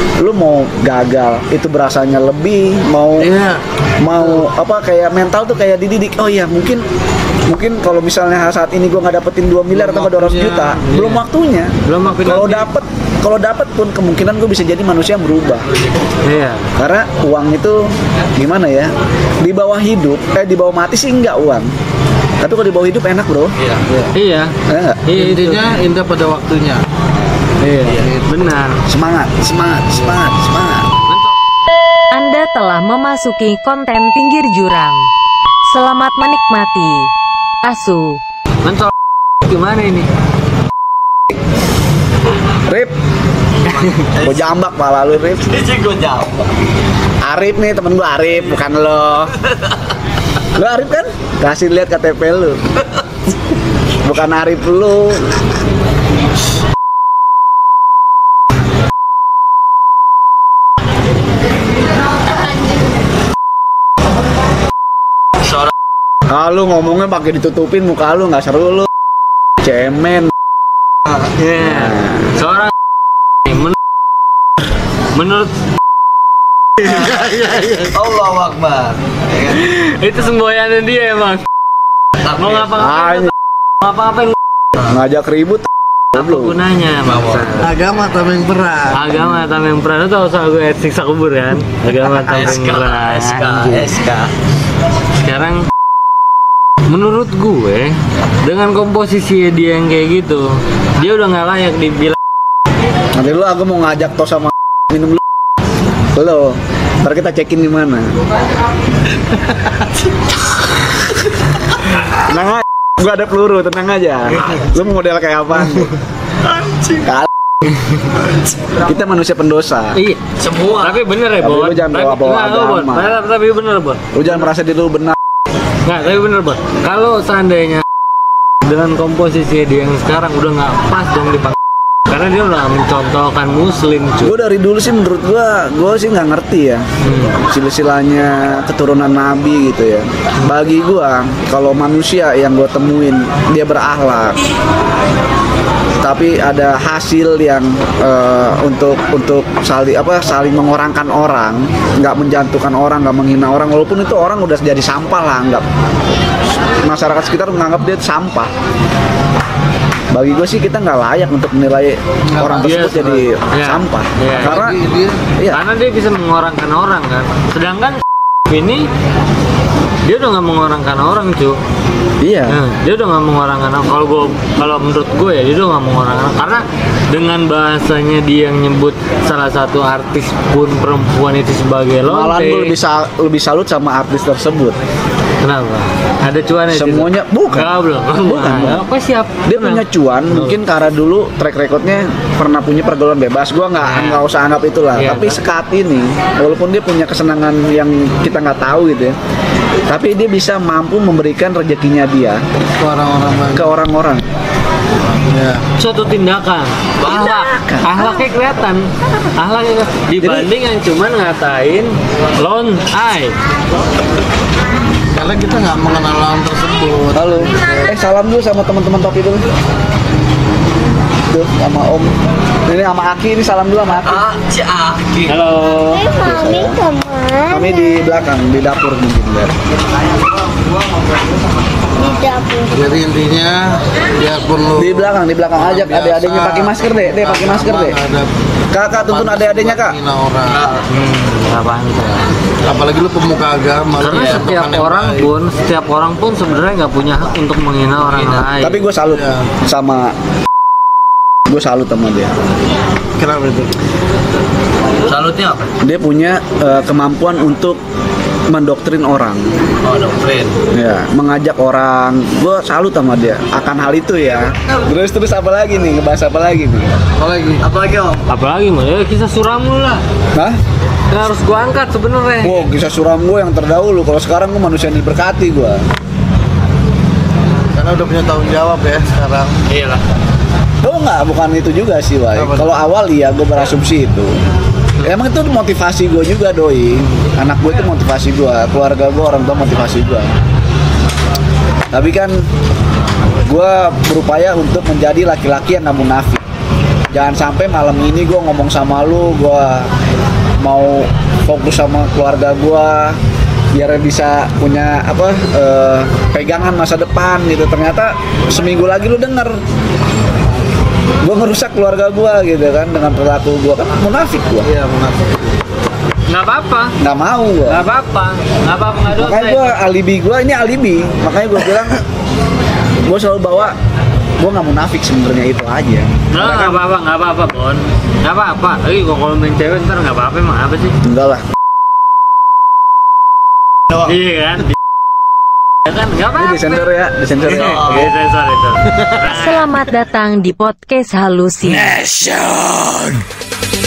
lu mau gagal itu berasanya lebih mau Iya. mau apa kayak mental tuh kayak dididik oh iya mungkin mungkin kalau misalnya saat ini gua nggak dapetin 2 miliar atau Belum nggak 200 waktunya, juta iya. belum waktunya Belum waktunya. kalau dapet kalau dapet pun kemungkinan gue bisa jadi manusia yang berubah Iya. karena uang itu gimana ya di bawah hidup eh di bawah mati sih enggak uang tapi kalau di bawah hidup enak bro Iya. Iya. Enak nggak? Iya, itu. Intinya indah pada waktunya. Iya. Benar. semangat semangat semangat semangat Anda telah memasuki konten pinggir jurang. Selamat menikmati. Asu. Mentol gimana ini? Rip Gue jambak pala lu Rip Ini gue jawab. Arif nih temen gue Arif bukan lo Lo Arif kan? Kasih lihat KTP lu Bukan Arif lu Seorang Ah lu ngomongnya pakai ditutupin muka lu nggak seru lu Cemen Iya. Seorang men menurut Allah Akbar. itu semboyannya dia emang. Tapi Mau ngapa-ngapain? Anjing. Mau Ngapa-ngapain? Ngajak ribut Apa gunanya, bangsa? agama tameng berat Agama tameng peran itu usah gue etik kubur kan? Agama tameng SK, peran. SK, SK. Sekarang menurut gue dengan komposisinya dia yang kayak gitu, dia udah nggak layak dibilang. Nanti lu aku mau ngajak tos sama minum lu Lo Ntar kita cekin di mana Tenang aja Gue ada peluru tenang aja Lu mau model kayak apa Kal- Kita manusia pendosa Iya. Semua. Tapi bener ya, Tapi Bon. lu jangan Tapi- bawa-bawa nggak, nggak, Bon. agama. Tapi- Tapi bener, Bon. Lu jangan merasa diri lu benar Nggak, tapi bener, Bon. Kalau seandainya dengan komposisi dia yang sekarang udah nggak pas dong dipakai. Karena dia udah mencontohkan muslim, cuy. Gue dari dulu sih menurut gue Gue sih nggak ngerti ya Silsilahnya keturunan nabi gitu ya Bagi gue Kalau manusia yang gue temuin Dia berakhlak tapi ada hasil yang eh, untuk untuk saling apa saling mengorangkan orang nggak menjatuhkan orang nggak menghina orang walaupun itu orang udah jadi sampah lah anggap masyarakat sekitar menganggap dia sampah bagi gue sih kita nggak layak untuk menilai orang Iya, tersebut jadi iya. sampah Iya. karena Jadi dia iya Karena dia bisa mengorangkan orang kan. Sedangkan ini dia udah nggak mengorangkan orang, cuy. iya Nah, dia udah nggak mengorangkan aku. kalau gue kalau menurut gue ya dia udah nggak mengorangkan aku. karena dengan bahasanya dia yang nyebut salah satu artis pun perempuan itu sebagai lonte malah gue lebih sa- lebih salut sama artis tersebut kenapa ada cuannya di situ? Semuanya- bukan. Nggak, Nah, belum Nah, ya. Bukan, bukan. apa siap dia Tenang. punya cuan Betul. mungkin karena dulu track recordnya pernah punya pergaulan bebas gua nggak Nah. nggak usah anggap itulah Iya, tapi kan? sekat ini walaupun dia punya kesenangan yang kita nggak tahu gitu ya tapi dia bisa mampu memberikan rezekinya dia ke orang-orang ke banyak orang-orang ya. suatu tindakan ahlak ahlaknya kelihatan ahlaknya kelihatan. dibanding yang cuman ngatain lon ai karena kita nggak mengenal orang tersebut halo eh salam dulu sama teman-teman tok itu tuh sama om ini sama Aki ini salam dulu sama Aki Ah, Aki. halo Mami kemana? kami di belakang di dapur mungkin biar Di dapur. jadi intinya dia perlu di belakang di belakang ajak Oh. Biasa. adik-adiknya pakai masker deh deh pakai masker deh Nggak ada kakak tuntun pantas adik-adiknya buat kak ngehina orang hmm, nggak pantas apalagi lu pemuka agama lu karena punya setiap teman yang orang baik. pun setiap orang pun sebenarnya nggak punya hak untuk menghina orang lain tapi gue salut Iya. sama gue salut sama dia kenapa itu Salutnya apa? dia punya eh, kemampuan untuk mendoktrin orang Oh, doktrin. ya mengajak orang gue salut sama dia akan hal itu ya terus terus apa lagi nih ngebahas apa lagi nih apalagi Apalagi om? apalagi mah ya kisah suram lu lah Hah? yang harus gua angkat sebenarnya Wow, kisah suram gue yang terdahulu. Kalau sekarang gue manusia yang diberkati gue. karena udah punya tanggung jawab ya sekarang Iya lah. Oh nggak, bukan itu juga sih, Wai. Apa? Kalau awal iya, gue berasumsi itu. Emang itu motivasi gue juga doi. Anak gue itu motivasi gue, keluarga gue, orang tua motivasi gue. Tapi kan gue berupaya untuk menjadi laki-laki yang gak munafik. Jangan sampai malam ini gue ngomong sama lu, gue mau fokus sama keluarga gue biar bisa punya apa eh, pegangan masa depan gitu. Ternyata seminggu lagi lu denger gue ngerusak keluarga gue gitu kan dengan perilaku gue kan munafik gue Iya munafik. Nah, Nggak apa-apa. nggak mau gue Nggak apa-apa. Nggak apa-apa nggak dosa. ya. makanya gue alibi gue ini alibi makanya gue bilang gue selalu bawa gue nggak munafik sebenarnya itu aja Nah, nggak apa-apa, nggak apa-apa, Bon. Nggak apa-apa. Lagi kok kalau main cewek ntar nggak apa-apa emang apa sih? enggak lah Iya kan? Ya kan nggak ini apa-apa. disensor ya disensor Iya. ya Oke, sorry, sorry, sorry. Selamat datang di podcast halusi.